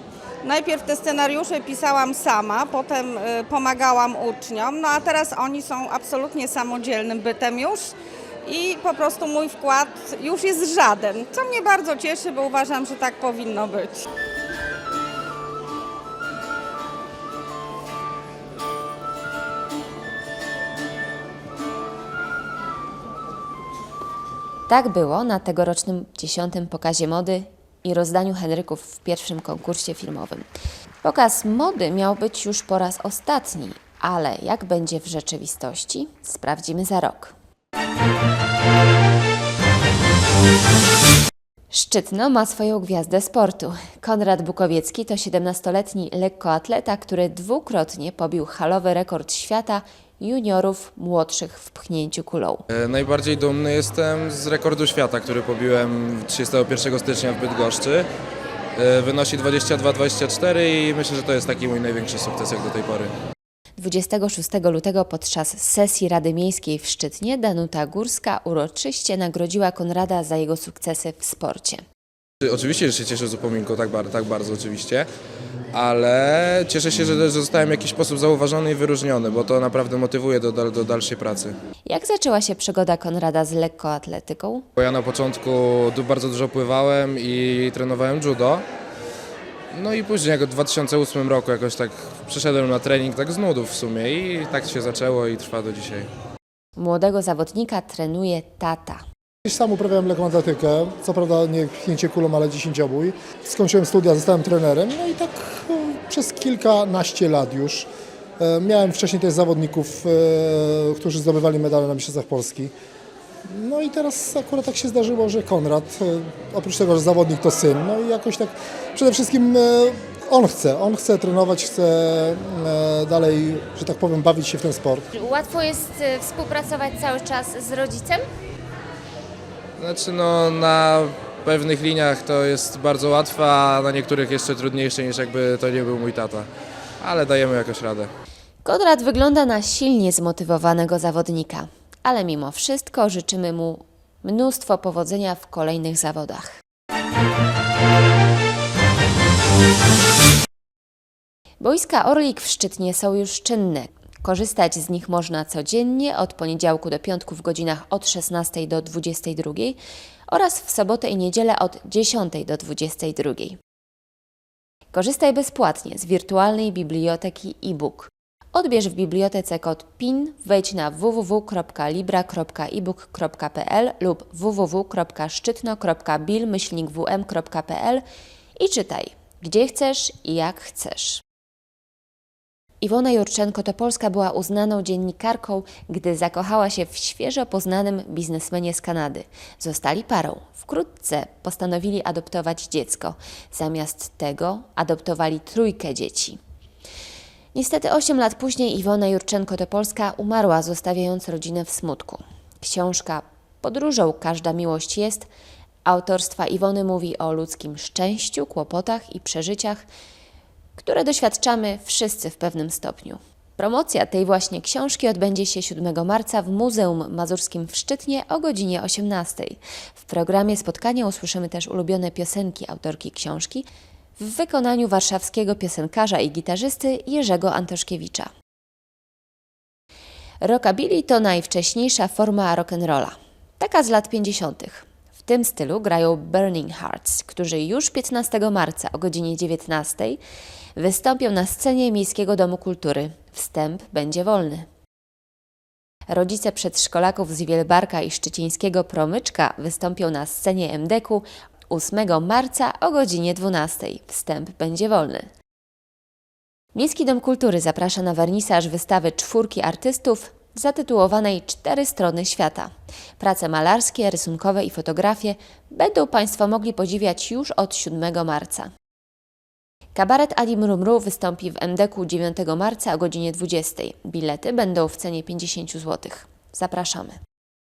Najpierw te scenariusze pisałam sama, potem y, pomagałam uczniom, no a teraz oni są absolutnie samodzielnym bytem już i po prostu mój wkład już jest żaden, co mnie bardzo cieszy, bo uważam, że tak powinno być. Tak było na tegorocznym dziesiątym pokazie mody i rozdaniu Henryków w pierwszym konkursie filmowym. Pokaz mody miał być już po raz ostatni, ale jak będzie w rzeczywistości, sprawdzimy za rok. Szczytno ma swoją gwiazdę sportu. Konrad Bukowiecki to 17-letni lekkoatleta, który dwukrotnie pobił halowy rekord świata juniorów młodszych w pchnięciu kulą. E, Najbardziej dumny jestem z rekordu świata, który pobiłem 31 stycznia w Bydgoszczy. E, Wynosi 22-24 i myślę, że to jest taki mój największy sukces jak do tej pory. 26 lutego podczas sesji Rady Miejskiej w Szczytnie Danuta Górska uroczyście nagrodziła Konrada za jego sukcesy w sporcie. Oczywiście, że się cieszę z upominką, tak, bar- tak bardzo oczywiście, ale cieszę się, że, zostałem w jakiś sposób zauważony i wyróżniony, bo to naprawdę motywuje do, do dalszej pracy. Jak zaczęła się przygoda Konrada z lekkoatletyką? Bo ja na początku bardzo dużo pływałem i trenowałem judo. No i później, jak w 2008 roku jakoś tak przeszedłem na trening tak z nudów w sumie i tak się zaczęło i trwa do dzisiaj. Młodego zawodnika trenuje tata. Sam uprawiałem lekką atletykę, co prawda nie pchnięcie kulą, ale dziesięciobój. Skończyłem studia, zostałem trenerem, no i tak e, przez kilkanaście lat już. E, Miałem wcześniej też zawodników, e, którzy zdobywali medale na Mistrzostwach Polski. No i teraz akurat tak się zdarzyło, że Konrad, e, oprócz tego, że zawodnik to syn, no i jakoś tak przede wszystkim e, on chce, on chce trenować, chce e, dalej, że tak powiem, bawić się w ten sport. Łatwo jest współpracować cały czas z rodzicem? Znaczy no na pewnych liniach to jest bardzo łatwe, a na niektórych jeszcze trudniejsze niż jakby to nie był mój tata. Ale dajemy jakoś radę. Konrad wygląda na silnie zmotywowanego zawodnika, ale mimo wszystko życzymy mu mnóstwo powodzenia w kolejnych zawodach. Boiska Orlik w Szczytnie są już czynne. Korzystać z nich można codziennie od poniedziałku do piątku w godzinach od 16 do 22 oraz w sobotę i niedzielę od 10 do 22. Korzystaj bezpłatnie z wirtualnej biblioteki e-book. Odbierz w bibliotece kod PIN, wejdź na www.libra.ebook.pl lub www.szczytno.bil-wm.pl i czytaj, gdzie chcesz i jak chcesz. Iwona Jurczenko-Topolska była uznaną dziennikarką, gdy zakochała się w świeżo poznanym biznesmenie z Kanady. Zostali parą. Wkrótce postanowili adoptować dziecko. Zamiast tego adoptowali trójkę dzieci. Niestety 8 lat później Iwona Jurczenko-Topolska umarła, zostawiając rodzinę w smutku. Książka Podróżą każda miłość jest autorstwa Iwony mówi o ludzkim szczęściu, kłopotach i przeżyciach, które doświadczamy wszyscy w pewnym stopniu. Promocja tej właśnie książki odbędzie się 7 marca w Muzeum Mazurskim w Szczytnie o godzinie 18. W programie spotkania usłyszymy też ulubione piosenki autorki książki w wykonaniu warszawskiego piosenkarza i gitarzysty Jerzego Antoszkiewicza. Rockabilly to najwcześniejsza forma rock'n'rolla, taka z lat 50. W tym stylu grają Burning Hearts, którzy już 15 marca o godzinie 19 wystąpią na scenie Miejskiego Domu Kultury. Wstęp będzie wolny. Rodzice przedszkolaków z Wielbarka i Szczycińskiego Promyczka wystąpią na scenie MDK 8 marca o godzinie 12. Wstęp będzie wolny. Miejski Dom Kultury zaprasza na wernisaż wystawy czwórki artystów zatytułowanej Cztery strony świata. Prace malarskie, rysunkowe i fotografie będą Państwo mogli podziwiać już od 7 marca. Kabaret Ali Mrumru wystąpi w MDK 9 marca o godzinie 20. Bilety będą w cenie 50 zł. Zapraszamy.